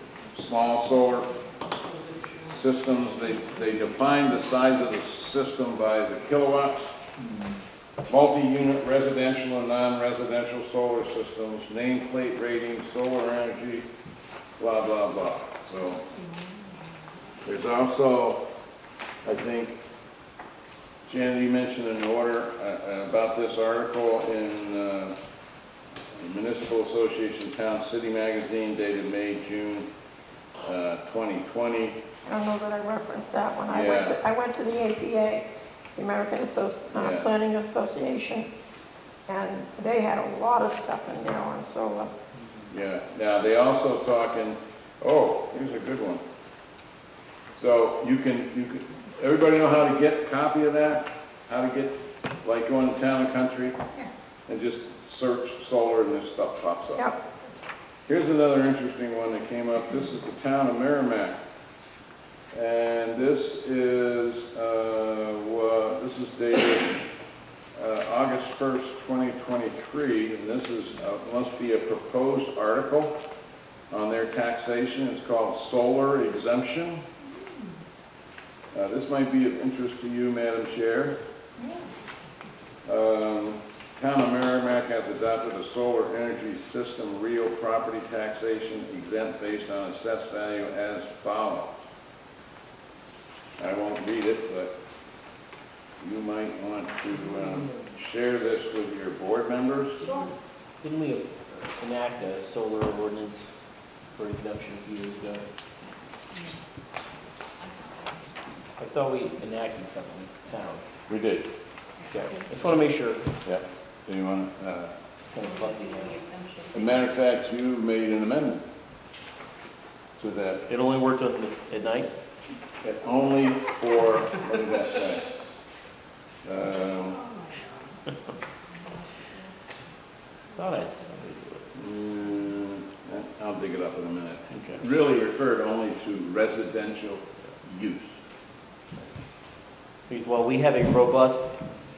small solar systems. They, they define the size of the system by the kilowatts. Multi-unit residential and non-residential solar systems, nameplate rating, solar energy, blah, blah, blah. So there's also, I think, Janet, you mentioned an order uh, uh, about this article in uh, Municipal Association Town City Magazine dated May, June uh, 2020. I don't know that I referenced that one. I went, Yeah. to- I went to the APA, the American Associ, uh, Yeah. Planning Association, and they had a lot of stuff in there on solar. Yeah, now they also talking, oh, here's a good one. So you can, you can, everybody know how to get a copy of that? How to get, like going to town and country? And just search solar and this stuff pops up. Yep, Here's another interesting one that came up. This is the town of Merrimack. And this is, uh, wa- this is dated, uh, August first, twenty twenty-three. And this is, uh, must be a proposed article on their taxation. It's called solar exemption. Uh, this might be of interest to you, Madam Chair. Um, Town of Merrimack has adopted a solar energy system real property taxation exempt based on assessed value as follows. I won't read it, but you might want to, um, share this with your board members. Sure. Didn't we enact a solar ordinance for exemption a few years ago? I thought we enacted something in town. We did, Okay, just want to make sure. yeah. Do you want, uh, Kind of fuzzy on it. as a matter of fact, you made an amendment to that It only worked on the- at night? But only for, what did that say? Um, Thought I saw it. mm, I'll dig it up in a minute. Okay. Really referred only to residential use. Because while we have a robust